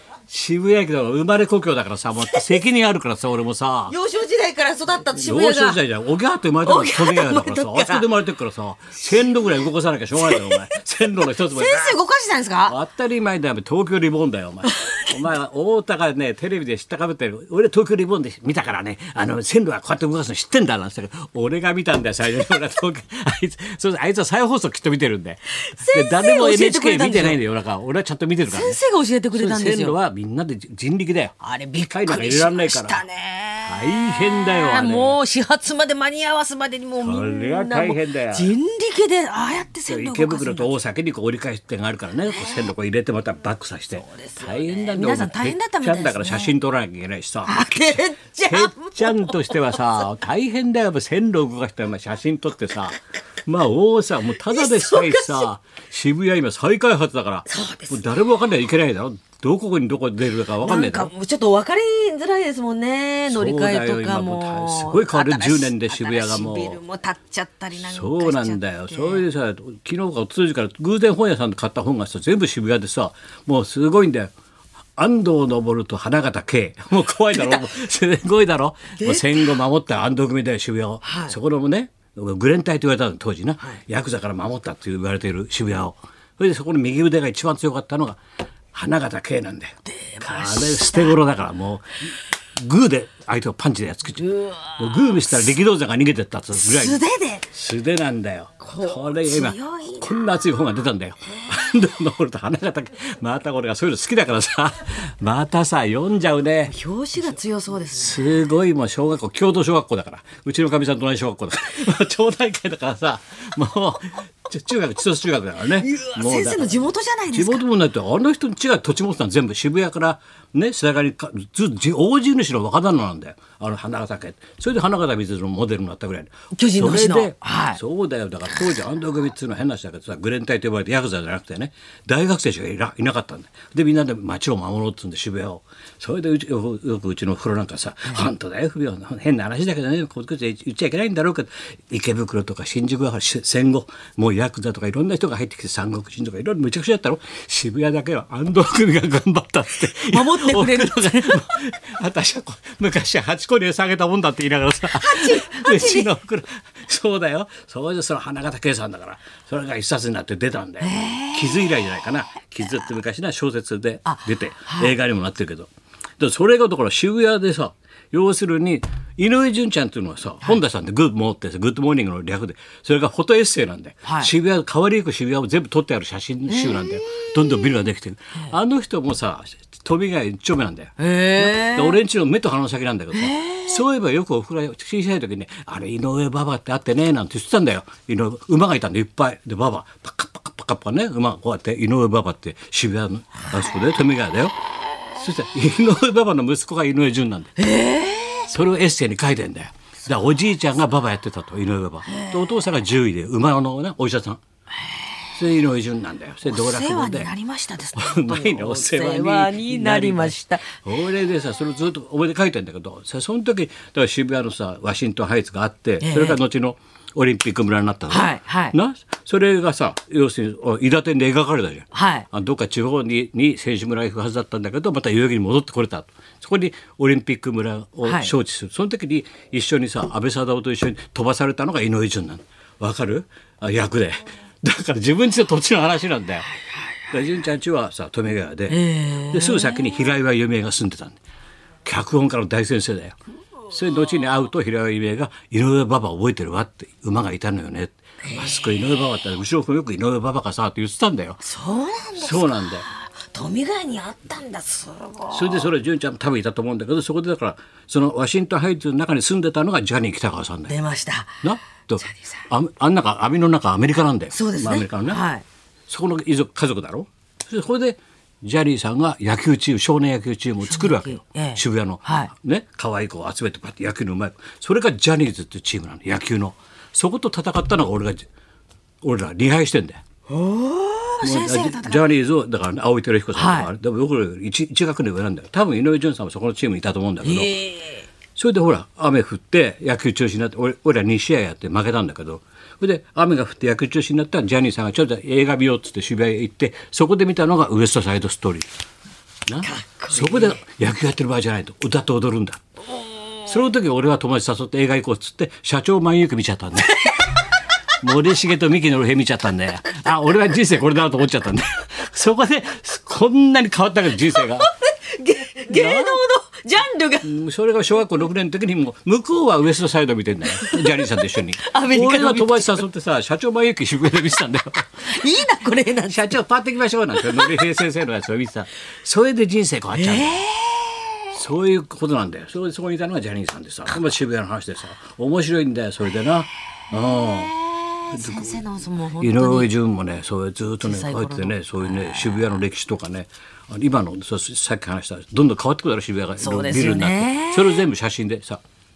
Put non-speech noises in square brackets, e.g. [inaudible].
渋谷駅だから生まれ故郷だからさもう責任あるからさ俺もさ幼少時代から育った渋幼谷少が時。代じゃんおぎゃーって生まれたのがお富ぎゃーヶっ谷だて生かまれらたさあからそこで生まれてっからさ線路ぐらい動かさなきゃしょうがないだろお前線路の一つも [laughs] 先生動かしたんですか。当たり前だよ、東京リボンだよ、お [laughs] 前。お前は太田がね、テレビで知ったかぶってる。俺東京リボンで見たからね、あの、線路はこうやって動かすの知ってんだなんて言ったけど、俺が見たんだよ、最初に。俺は東京、 [laughs] あいつ、そうそうあいつは再放送きっと見てるんで。先で、生誰も教えてく NHK れたん見でてしょないんだよ、夜中。俺はちゃんと見てるからね。先生が教えてくれたんです線路よ。はみんなで人力だよ。あれびっ機械なんくかり入れしられなまいかしら。たね。大変だよ、あれ。もう始発まで間に合わすまでにもうみんなもうそりゃ大変だよ人力でああやって線路を池動かす袋んだと大崎にこう折り返し点があるからね、こう線路こう入れてまたバックさせて、大変なんだよ皆さん大変だったみたいでてっちゃんすねだから写真撮らなきゃいけないしさあてっちゃんてっちゃんとしてはさ大変だよやっぱ線路を動かしてお前写真撮ってさまあ大さもうただでさえさ渋谷今再開発だからもう誰も分かんないいけないだろどこにどこ出るか分かんなないんだろかもうちょっと分かりづらいですもんね乗り換えとかそうだよ今ももうすごい変わる10年で渋谷がもう新しいビルも建っちゃったりなんかしちゃってそうなんだよそういうさ昨日かお通じから偶然本屋さんで買った本がさ全部渋谷でさもうすごいんだよ安藤昇と花形圭 [laughs] もう怖 [laughs] いだろもうすごいだろもう戦後守った安藤組だよ渋谷を、はいそこのねグレン隊と言われたの当時な、ヤクザから守ったって言われている渋谷をそれでそこの右腕が一番強かったのが花形圭なんだよあれ捨て頃だからもうグーで相手をパンチでやっつけちゃうもうグー見せたら力道山が逃げてったっつうぐらい素手で素手なんだよ。これ今強いなこんな熱い本が出たんだよ。安藤登ると花形また俺がそういうの好きだからさまたさ読んじゃうね。表紙が強そうですすねごいもう小学校京都小学校だからうちのかみさんと同じ小学校だ [laughs] から町内会だからさもうちょ中学千歳中学だからね。うもわうだから先生の地元じゃないで地すか元もないってあの人に違う土地持ってたの全部渋谷からね世田谷にかずっとじ大地主の若旦那なんだよあの花形家それで花形水のモデルになったぐらいで巨人の星のそれで、はいそうだよだから当時安藤組っつうのは変な人だけどさグレン隊と呼ばれてヤクザじゃなくてね大学生しかいないなかったんだよでみんなで街を守ろうっつうんで渋谷をそれでうちよくよくうちのおふくろなんかさ「本当だよ不良の変な話だけどねこういうこと言っちゃいけないんだろうけど池袋とか新宿はし戦後もうヤクザとかいろんな人が入ってきて三国人とかいろいろむちゃくちゃやったろ渋谷だけは安藤組が頑張ったって守ってくれるっておふろが私はこう昔は8個に下げたもんだって言いながらさうちの袋そうだよそれでその花形圭さんだからそれが一冊になって出たんだよ傷以来じゃないかな傷って昔な小説で出て映画にもなってるけどでそれがだから渋谷でさ要するに井上順ちゃんっていうのはさ本田さんってグッモーってさグッドモーニングの略でそれがフォトエッセイなんだよ、はい渋谷変わりゆく渋谷を全部撮ってある写真集なんだよどんどんビルができてるあの人もさ富ヶ谷一丁目なんだよへで俺んちの目と鼻の先なんだけどさそういえばよくおふくろが小さい時にね「あれ井上馬場ってあってね」なんて言ってたんだよ井上馬がいたんでいっぱいで馬場パカパカパカパカね馬がこうやって井上馬場って渋谷のあそこで富ヶ谷だよそしたら井上馬場の息子が井上潤なんだよそれをエッセイに書いてんだよ。だからおじいちゃんがババやってたと井上ババ。でお父さんが獣医で馬のねお医者さん。それ井上順なんだよそれ道お楽世語話にでなりましたです [laughs] 前 [laughs] にお世話になりました。俺でさそれをずっと思い出書いてんだけどさその時だから渋谷のさワシントンハイツがあって、ええそれから後のオリンピック村になったの、はいはいなそれがさ要するにお韋駄天で描かれたじゃん、はいあどっか地方にに選手村へ行くはずだったんだけどまた代々木に戻ってこれたとそこにオリンピック村をはい招致する、その時に一緒にさ安倍貞夫と一緒に飛ばされたのが井上順なのわかるあ役でだから自分ちの土地の話なんだよ。だから純ちゃんちはさ留川で,、ですぐ先に平岩由美が住んでたんで脚本家の大先生だよ。それで後に会うと平岩由美が「井上馬場覚えてるわ」って馬がいたのよねって。あそこ井上馬場って後ろ君よく井上馬場かさって言ってたんだよ。そうなんだ。そうなんだよ。富ヶ谷にあったんだ。すごい。それでそれ純ちゃんも多分いたと思うんだけどそこでだからそのワシントンハイツの中に住んでたのがジャニー喜多川さんだよ。出ました。なとジャニーさんあんあん中網の中アメリカなんだよ。そうですまあアメねリカのね。。はい。そこの遺族家族だろそれでそれでジャニーさんが野球チーム少年野球チームを作るわけよ、少年野球ええ渋谷の、はいね可愛い子を集めてこうやって野球のうまい子それがジャニーズっていうチームなの野球のそこと戦ったのが俺が俺ら2敗してんだよあ先生だっジたャジャニーズをだから、ね、青井輝彦さんとか、はいでも僕より 1, 学年上なんだよ多分井上潤さんもそこのチームにいたと思うんだけど、ええそれでほら雨降って野球中止になって俺俺ら2試合やって負けたんだけどそれで雨が降って野球中止になったらジャニーさんがちょっと映画見ようっつって渋谷へ行ってそこで見たのが「ウエストサイドストーリー」なそこで野球やってる場合じゃないと歌って踊るんだその時俺は友達誘って映画行こうっつって社長万有機見ちゃったんだよ森重と三木のるへ見ちゃったんだよあ俺は人生これだなと思っちゃったんだよそこでこんなに変わったけど人生が。芸芸能のジャンルが。うんそれが小学校6年の時にもう向こうはウエストサイド見て [laughs] んだよジャニーさんと一緒にアメリカ俺のは友達誘ってさ社長前行き渋谷で見てたんだよいいな、これなんて。社長パーって行きましょうなんてノリ平先生のやつを見てたそれで人生変わっちゃうんだよそういうことなんだよそれでそこにいたのがジャニーさんでさ今渋谷の話でさ面白いんだよそれでなうん先生の、その、本井当に。上潤もねそういうずっとね小さい書頃いのてねそういうね渋谷の歴史とかねあの今のそうさっき話したどんどん変わってくるだろ渋谷がそうでビすルよにねなってそれを全部写真でさ